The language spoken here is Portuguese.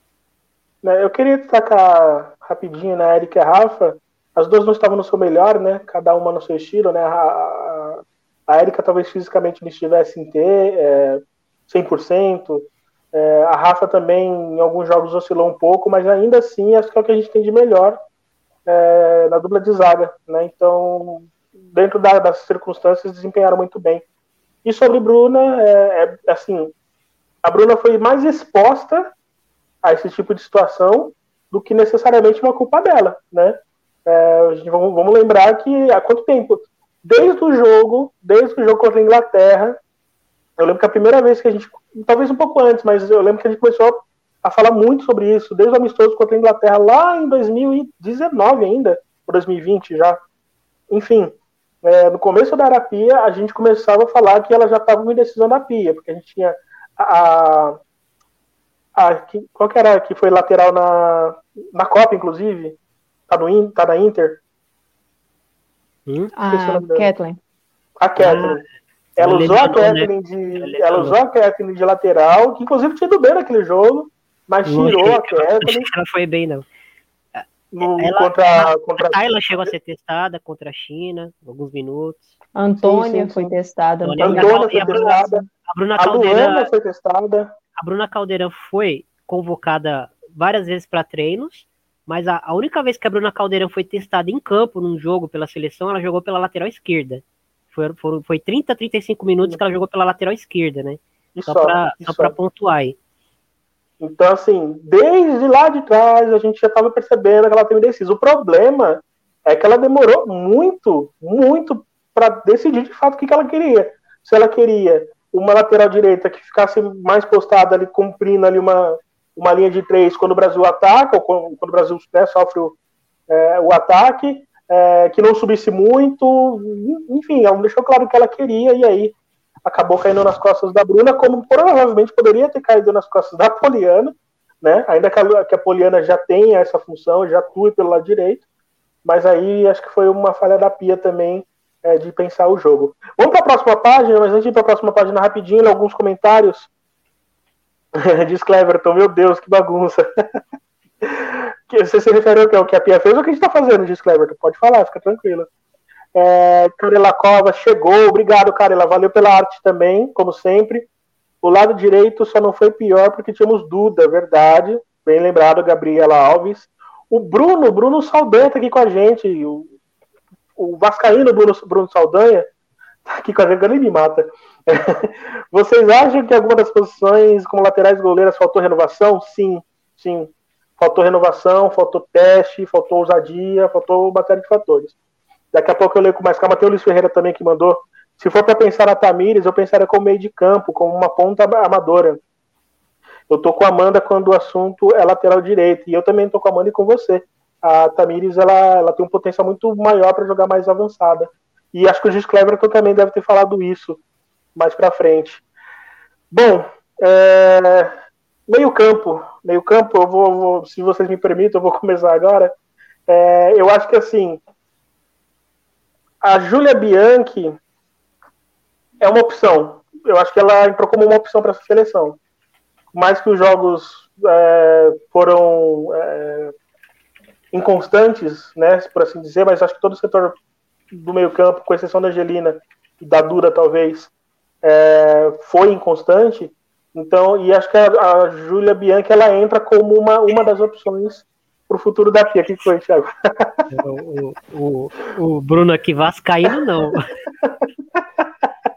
Né, eu queria destacar rapidinho na né, Erika e a Rafa, as duas não estavam no seu melhor, né? Cada uma no seu estilo, né? A, a Erika talvez fisicamente não estivesse em ter é, 100%, é, a Rafa também, em alguns jogos, oscilou um pouco, mas ainda assim acho que é o que a gente tem de melhor é, na dupla de zaga. Né? Então, dentro da, das circunstâncias, desempenharam muito bem. E sobre Bruna, é, é, assim, a Bruna foi mais exposta a esse tipo de situação do que necessariamente uma culpa dela, né? É, vamos, vamos, lembrar que há quanto tempo? Desde o jogo, desde o jogo contra a Inglaterra, eu lembro que a primeira vez que a gente, talvez um pouco antes, mas eu lembro que a gente começou a falar muito sobre isso, desde o amistoso contra a Inglaterra, lá em 2019 ainda, ou 2020 já. Enfim, é, no começo da Arapia, a gente começava a falar que ela já estava com indecisão da Pia, porque a gente tinha a. a, a que, qual que era que foi lateral na, na Copa, inclusive? Tá, no, tá na Inter? Hum? A Kathleen. A Kathleen. Ah. Ela usou a Kathleen de, ela usou a Kathleen de lateral, que inclusive tinha ido bem naquele jogo, mas tirou a Kathleen. Ela foi bem, não. No, ela, contra, ela, contra... A Tayla chegou a ser testada contra a China, alguns minutos. A Antônia sim, sim, foi sim. testada. Antônia, Antônia foi testada. A Bruna Caldeira, a foi testada. A Bruna Caldeira foi convocada várias vezes para treinos, mas a, a, única vez que a Bruna Caldeirão foi testada em campo num jogo pela seleção, ela jogou pela lateral esquerda. Foi, foi, foi 30, 35 minutos que ela jogou pela lateral esquerda, né? E só, só para pontuar aí. Então, assim, desde lá de trás a gente já estava percebendo que ela teve indecisa. O problema é que ela demorou muito, muito para decidir de fato o que, que ela queria. Se ela queria uma lateral direita que ficasse mais postada ali, cumprindo ali uma, uma linha de três quando o Brasil ataca, ou quando, quando o Brasil né, sofre o, é, o ataque, é, que não subisse muito, enfim, ela deixou claro o que ela queria, e aí acabou caindo nas costas da Bruna, como provavelmente poderia ter caído nas costas da Poliana, né? Ainda que a, que a Poliana já tenha essa função, já atue pelo lado direito, mas aí acho que foi uma falha da Pia também é, de pensar o jogo. Vamos para a próxima página, mas antes de ir para a próxima página rapidinho, alguns comentários. Diz Cleverton, meu Deus, que bagunça. Você se refere ao que, ao que a Pia fez ou o que a gente está fazendo, diz Cleverton? Pode falar, fica tranquila. É, Carela Cova chegou, obrigado, Carela, valeu pela arte também, como sempre. O lado direito só não foi pior porque tínhamos Duda, verdade. Bem lembrado, Gabriela Alves. O Bruno, Bruno Saldanha tá aqui com a gente. O, o Vascaíno Bruno, Bruno Saldanha tá aqui com a gente, ele me mata. Vocês acham que alguma das posições como laterais goleiras faltou renovação? Sim, sim. Faltou renovação, faltou teste, faltou ousadia, faltou uma série de fatores. Daqui a pouco eu leio com mais calma. Tem o Luiz Ferreira também que mandou. Se for para pensar na Tamires, eu pensaria como meio de campo, como uma ponta amadora. Eu tô com a Amanda quando o assunto é lateral direito. E eu também tô com a Amanda e com você. A Tamires, ela, ela tem um potencial muito maior para jogar mais avançada. E acho que o Gis Cleverton também deve ter falado isso mais para frente. Bom, é... meio campo. Meio campo, eu vou, vou, se vocês me permitem, eu vou começar agora. É... eu acho que assim, a Júlia Bianchi é uma opção. Eu acho que ela entrou como uma opção para essa seleção. Mais que os jogos é, foram é, inconstantes, né, por assim dizer, mas acho que todo o setor do meio-campo, com exceção da Angelina e da Dura, talvez, é, foi inconstante. Então, e acho que a, a Júlia Bianchi ela entra como uma, uma das opções pro futuro da Pia. O que foi, Thiago? O, o, o Bruno aqui vascaíno, não.